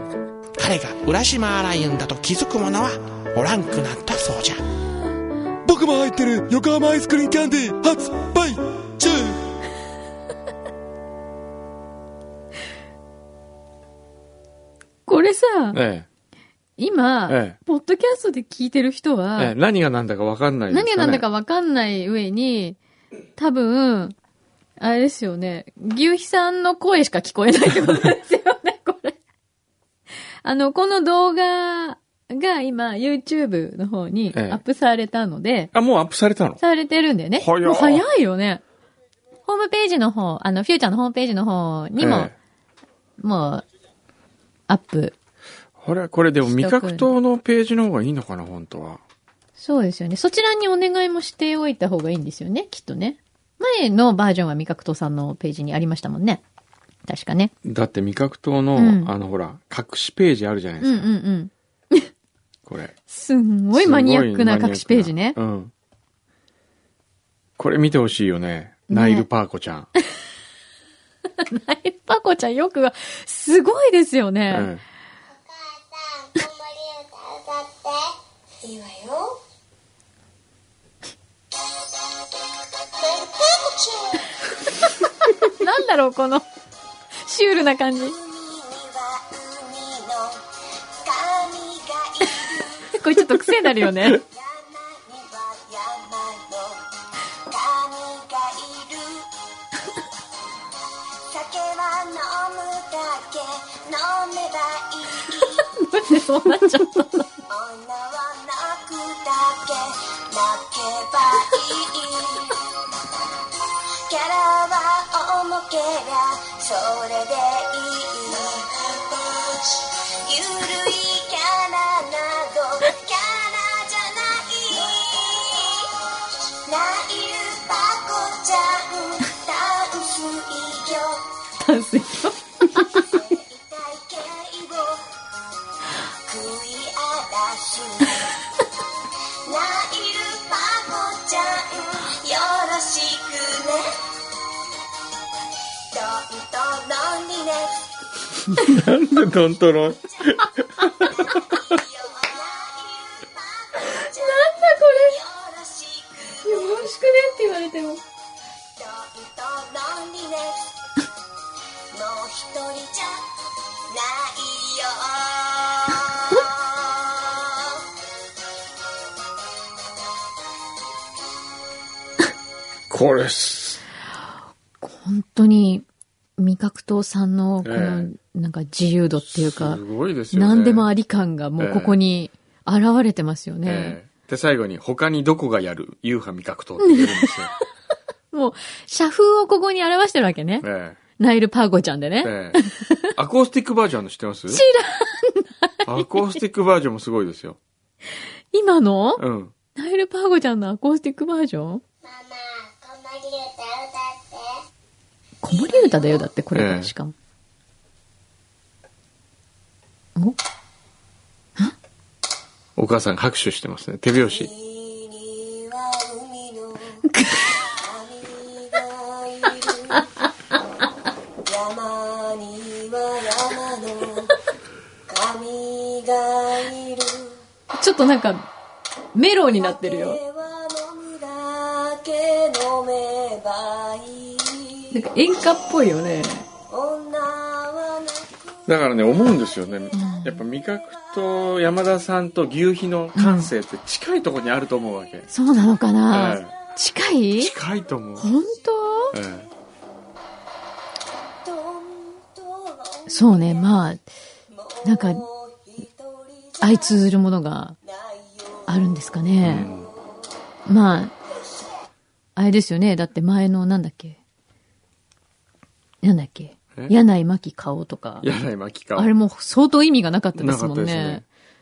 彼が浦島ライオンだと気づく者はおらんくなったそうじゃ僕も入ってる横浜アイスクリーンキャンディー発売中これさ、え今、えポッドキャストで聞いてる人えは、ええ、何が何だか分かんないですか、ね。何が何だか分かんない上に、多分、あれですよね、牛皮さんの声しか聞こえないってことですよね、 これ。あの、この動画が今、YouTube の方にアええップされたので、あ、もうアップされたのされてるんだよね。早いもう早いよね。ホームページの方、あの、フューチャーのホームページの方にも、ええもう、アップ。ほら、これでも味覚糖のページの方がいいのかな、本当は。そうですよね。そちらにお願いもしておいた方がいいんですよね、きっとね。前のバージョンは味覚糖さんのページにありましたもんね。確かね。だって味覚糖の、うんあの、ほら、隠しページあるじゃないでうんすうんか。うん。これ。すんごいマニアックな隠しページねう。ん。これ見てほしいよね。ナイルパーコ ちゃん。ナイパコちゃんよくは、すごいですよえね。え子守歌歌っていいわよなんだろう、この、シュールな感じ。これちょっと癖になるよ ね。 酒は飲むだけ飲めばいいなんでそうなっちゃったの女は泣くだけ泣けばいいキャラは重けりゃそれでいいゆるいキャラなどキャラじゃないナイルパコちゃん淡水魚淡水魚痛い経緯を食い荒らすナイルパコちゃんよろしくねどんどんロンリネスなんでトントロン。よナイルパコちゃなんだこれ。よんよろしくろしくねって言われても。どんどんロンリネスもう一人じゃないよこれっす。本当に、味覚糖さんの、このえ、なんか自由度っていうかす、ごいですよね。何でもありり感がもうここに現れてますよね。 で、最後に他にどこがやる、ユーハ味覚糖って出るんですよ。もう、社風をここに表してるわけね。えナイル・パーゴちゃんでえ。ね。ええ。アコースティックバージョンの知ってます知らない。アコースティックバージョンもすごいですよ。今のうん。ナイル・パーゴちゃんのアコースティックバージョンママ、こんなに歌歌って。子守歌だよ、だってこれ、ええしかも。おお母さん拍手してますね。手拍子。君は海の神がいる山には山の神がいるちょっとなんか、メロウになってるよ。手は飲むだけ飲めばいなんいか演歌っぽいよね。女は泣だからね、思うんですよね。やっぱ味覚と山田さんと牛皮の感性って近いところにあると思うわけ。そうなのかな、え近い近いと思う。本当えくとんとそうね、まあ、なんか、ろ一人じゃ相通ずるものがないよあるんですかね。まあ、あれですよね。だって前の、なんだっけ。なんだっけえ。柳巻顔とかえ。。柳巻か。あれも相当意味がなかったですもんなかったですねね。